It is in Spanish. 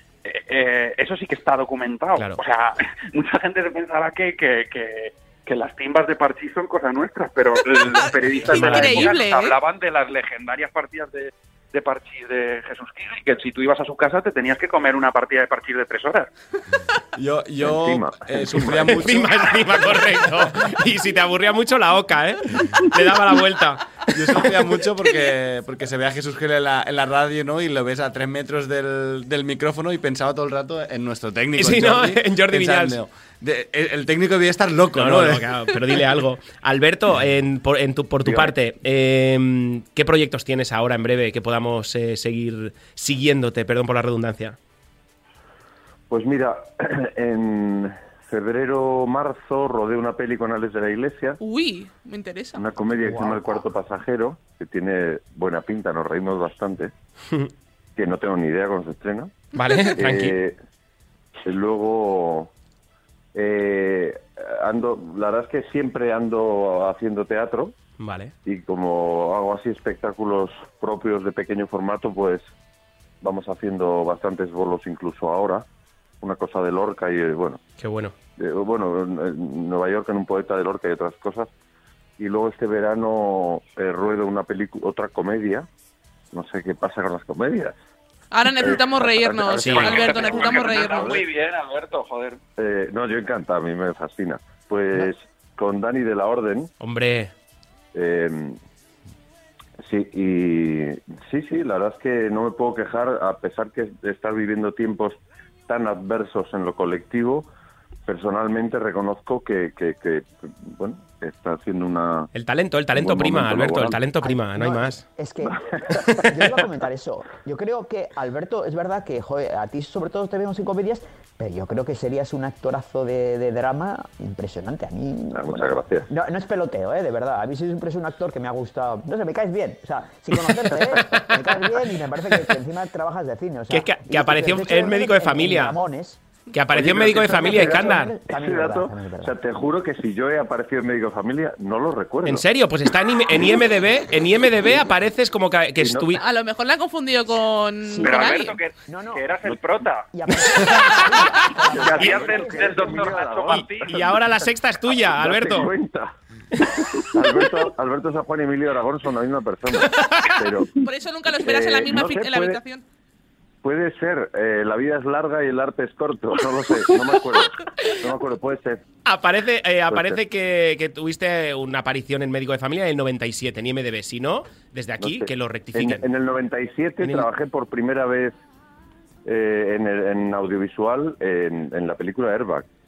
eh, eh, eso sí que está documentado. O sea, mucha gente se pensará que, que, que- que las timbas de parchís son cosa nuestra, pero los periodistas de la época Increíble, nos ¿eh? hablaban de las legendarias partidas de, de parchís de Jesús Gil y que si tú ibas a su casa te tenías que comer una partida de parchís de tres horas. Yo, yo Encima, eh, sufría mucho. Encima, encima, correcto. Y si te aburría mucho, la oca, ¿eh? Le daba la vuelta. Yo sufría mucho porque, porque se ve a Jesús Gil en la, en la radio, ¿no? Y lo ves a tres metros del, del micrófono y pensaba todo el rato en nuestro técnico. Sí, en ¿no? En Jordi pensando, Viñals. de- el, el técnico debía estar loco, No, ¿no? no, no, claro, pero dile algo. Alberto, en- por, en tu, por tu Dígame. parte, em, ¿qué proyectos tienes ahora en breve que podamos eh, seguir siguiéndote? Perdón por la redundancia. Pues mira, en febrero, marzo rodé una peli con Alex de la Iglesia, Uy, me interesa. una comedia que se llama El Cuarto Pasajero, que tiene buena pinta, nos reímos bastante, que no tengo ni idea cuándo se estrena. Vale, tranqui. Eh, luego, eh, ando, la verdad es que siempre ando haciendo teatro Vale. y como hago así espectáculos propios de pequeño formato, pues vamos haciendo bastantes bolos incluso ahora. Una cosa de Lorca y eh, bueno, Qué bueno. eh, bueno, en, en Nueva York en un poeta de Lorca y otras cosas. Y luego este verano eh, ruedo una película, otra comedia. No sé qué pasa con las comedias. Ahora necesitamos reírnos, Sí. Alberto, necesitamos Está reírnos. muy bien, Alberto, joder. Eh, no, yo encanta, a mí me fascina. Pues con Dani de la Orden. em, Hombre. sí, y sí, sí, la verdad es que no me puedo quejar, a pesar que de estar viviendo tiempos tan adversos en lo colectivo, personalmente reconozco que, que, que, bueno, está haciendo una... El talento, el talento Un buen prima, momento Alberto, el laboral. talento prima, Ah, no hay No, más. Es que yo iba a comentar eso. Yo creo que, Alberto, es verdad que joder, a ti sobre todo te vemos en comedias, pero yo creo que serías un actorazo de, de drama impresionante. A mí. Ah, muchas gracias. No, no es peloteo, ¿eh? de verdad. A mí sí siempre es un actor que me ha gustado. No sé, me caes bien. O sea, sin conocerte, ¿eh? me caes bien y me parece que, que encima trabajas de cine. O sea, Que es que- y que apareció- de hecho, es médico de en- en familia. Ramones. Que apareció Oye, en pero médico de ese dato- familia, ese dato- Escándar. Ese dato, o sea, te juro que si yo he aparecido en médico de familia, no lo recuerdo. ¿En serio? Pues está en, im- en IMDB, en IMDB apareces como que, que Sí, ¿no? estuvi- A lo mejor la han confundido con, Pero con Alberto, alguien. que, que eras el prota. Que hacías del, del doctor Nacho Martín. Y ahora la sexta es tuya, Date Alberto. cuenta. Alberto, Alberto San Juan y Emilio Aragón son la misma persona. Pero Por eso nunca lo esperas en la Eh, misma no fi- se en la puede- habitación. puede ser, eh, la vida es larga y el arte es corto. No lo sé, no me acuerdo. No me acuerdo, puede ser. Aparece, eh, aparece ser. que, que tuviste una aparición en Médico de Familia en el 97, en IMDB. Si no, desde aquí, sé. que lo En, rectifiquen. en el 97 En el- trabajé por primera vez eh, en, el- en audiovisual en, en la película Airbag.